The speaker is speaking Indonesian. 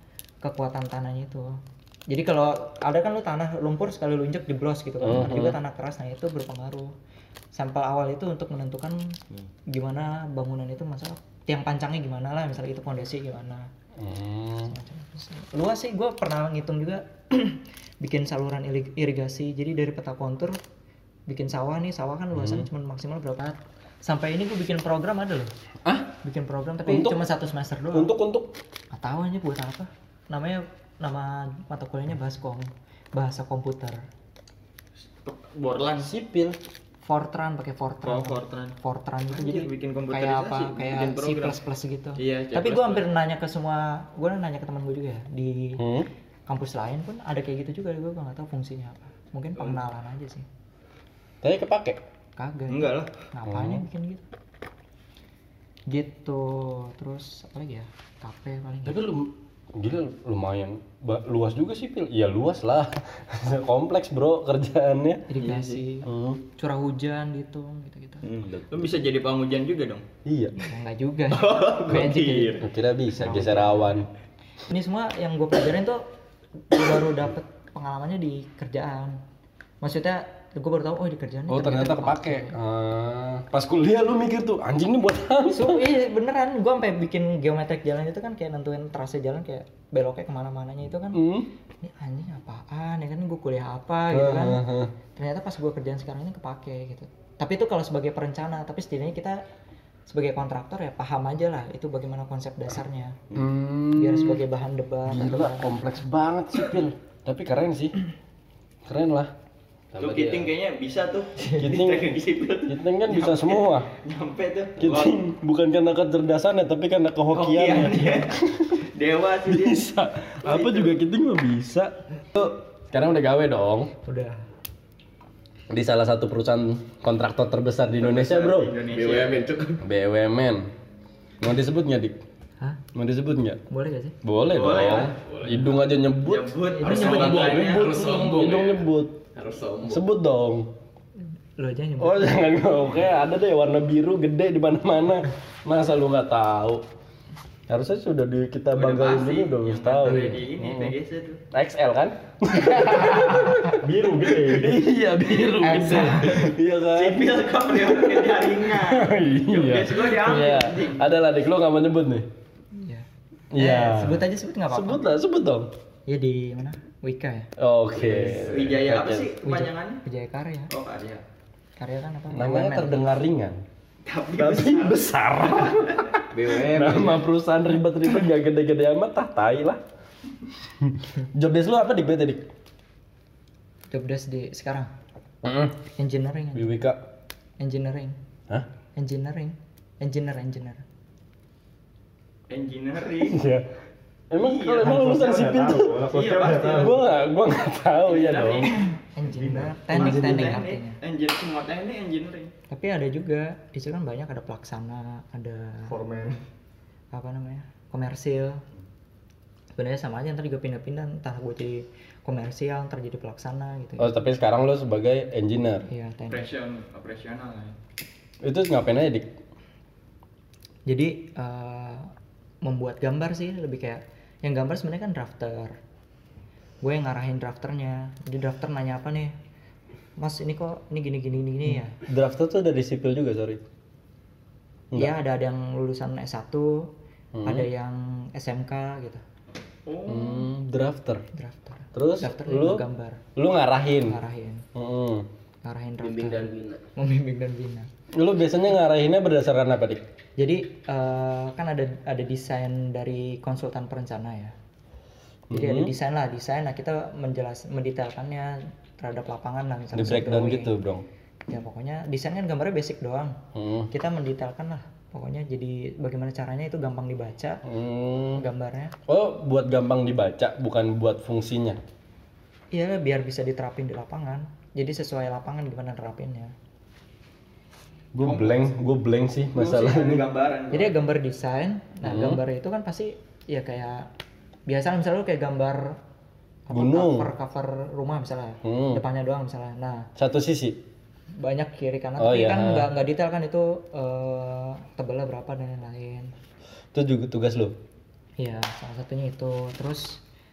kekuatan tanahnya itu jadi kalau ada kan lu tanah lumpur sekali lu injek jeblos gitu kan Uh-huh. ada juga tanah keras nah itu berpengaruh sampel awal itu untuk menentukan Hmm. gimana bangunan itu masalah tiang pancangnya gimana lah misalnya itu fondasi gimana Hmm. luas sih gue pernah ngitung juga bikin saluran ilig- irigasi jadi dari peta kontur bikin sawah nih sawah kan luasannya Hmm. cuma maksimal berapa sampai ini gue bikin program ada loh Ah? bikin program tapi Untuk- cuma satu semester doang Untuk untuk Gak tahu aja buat apa. Namanya nama mata kuliahnya Baskom, bahasa komputer. Borlan. sipil. Fortran pakai Fortran. Oh, Fortran. Fortran itu Anjir, jadi bikin komputerisasi, kayak apa? Kayak bikin C++ program. gitu. Iya, C++. Tapi gue hampir nanya ke semua, gue nanya ke teman gue juga ya di Hmm. kampus lain pun ada kayak gitu juga. Gue gak tahu fungsinya apa. Mungkin Oh. pengenalan aja sih. Tapi kepake. Kagak. Enggak lah. Ngapain ya bikin gitu? Gitu. Terus apa lagi ya? Kafe paling. gitu. Tapi lu gila lumayan Ba- luas juga sipil. Iya luas lah. Kompleks bro kerjaannya. Iya Irigasi, Hmm. curah hujan gitu, gitu-gitu. Lu bisa jadi penghujan juga dong. Iya. Ya, Enggak juga. Magic ya. Oh, Gua Kira bisa geser awan. Ini semua yang gue pelajarin tuh gua baru dapet pengalamannya di kerjaan. Maksudnya gue baru tahu oh di kerjaan. ini Oh ternyata kepake. Ah, pas kuliah lu mikir tuh anjing ini buat apa? So, iya beneran gue sampai bikin geometrik jalan itu kan kayak nentuin trase jalan kayak beloknya kemana-mananya itu kan Hmm. ini anjing apaan ya kan gue kuliah apa gitu kan Heeh. ternyata pas gue kerjaan sekarang ini kepake gitu tapi itu kalau sebagai perencana tapi setidaknya kita sebagai kontraktor ya paham aja lah itu bagaimana konsep dasarnya Hmm. biar sebagai bahan debat atau Gila, kompleks banget sih, Pil. Tapi keren sih. Keren lah. Tuh kiting kayaknya bisa tuh. Kiting. di sipil tuh. Kita kan bisa semua. Nyampe tuh. Kita bukan karena kecerdasannya, tapi karena kehokiannya. Hokian ya. Dewa sih Oh, dia. iya, bisa apa juga kita nggak bisa tuh sekarang udah gawe dong udah di salah satu perusahaan kontraktor terbesar di Indonesia bro Indonesia. BUMN cukup. BUMN mau disebut nggak dik Hah? mau disebut nggak boleh gak sih boleh, Boleh dong lah, hidung aja nyebut Nyebut. Harus nyebut sombong, nyebut. harus sombong. hidung ya. nyebut Harus sombong. sebut dong lo aja nyebut oh jangan oke ada deh warna biru gede di mana mana masa lu nggak tahu harusnya sudah di, kita banggain dulu dong Yang tahu kantornya di ini PGC tuh. XL kan biru gede iya biru gede iya kan Sipil kok dia pakai ya, jaringan. iya. Joget gua diambil. Iya. Ada lah dik lo nggak mau nyebut nih. Iya. Iya. Eh, sebut aja sebut nggak apa-apa Sebut lah, sebut dong. ya di mana Wika ya Oke. Wijaya apa Oke. sih kepanjangannya? Berjaya Karya Oh, karya. karya kan apa Namanya Woman. terdengar ringan. Tapi Tapi besar. BUMN. Nama perusahaan ribet-ribet gak gede-gede amat tah tai lah. Jobdesk lu apa dik bete dik? jobdesk di sekarang Heeh. engineering aja. BWK. engineering Hah? engineering engineer engineer engineering. Iya. kan Emang kalau emang lulusan sipil tuh Iya, pasti. gua nggak gua nggak tahu ya dong. engineer teknik teknik Teknik, artinya engineer semua teknik engineering. tapi ada juga di situ kan banyak ada pelaksana ada formen apa namanya komersil sebenarnya sama aja ntar juga pindah-pindah entah gue jadi komersial ntar jadi pelaksana gitu Oh, tapi sekarang lu sebagai engineer. Hmm, iya teknik Operation, operasional lah. ya. Itu ngapain aja dik? jadi eh, membuat gambar sih lebih kayak yang gambar sebenarnya kan drafter gue yang ngarahin drafternya jadi drafter nanya apa nih mas ini kok ini gini gini gini, gini Hmm. ya Drafter tuh dari sipil juga, sorry. Iya ada ada yang lulusan S1, Hmm. ada yang SMK gitu, Oh, Hmm, drafter. drafter. Terus Drafter lu lu gambar, lu ngarahin. ngarahin, Mm-mm. ngarahin drafter, Bimbing dan bina. membimbing dan bina. Lu biasanya ngarahinnya berdasarkan apa, Dik? Jadi eh, kan ada ada desain dari konsultan perencana ya. Jadi ada Mm-hmm. desain lah, desain. Nah kita menjelas mendetailkannya terhadap lapangan lah Di misalnya. breakdown drawing. gitu, Bro. Ya pokoknya desain kan gambarnya basic doang. Hmm. Kita mendetailkan lah. Pokoknya jadi bagaimana caranya itu gampang dibaca Hmm. gambarnya. Oh, buat gampang dibaca, bukan buat fungsinya. Iya, biar bisa diterapin di lapangan. Jadi sesuai lapangan gimana terapinnya. Gue blank, gue blank sih masalah Fungsi dan ini. gambaran. Jadi ya gambar desain, nah Hmm. gambar itu kan pasti ya kayak biasa misalnya lu kayak gambar apa, Gunung. cover cover rumah misalnya, Hmm. depannya doang misalnya. Nah Satu sisi. banyak kiri kanan, Oh, tapi iya. kan nggak nggak detail kan itu eh, tebalnya berapa dan lain-lain. Itu juga tugas lu. Iya, salah satunya itu. Terus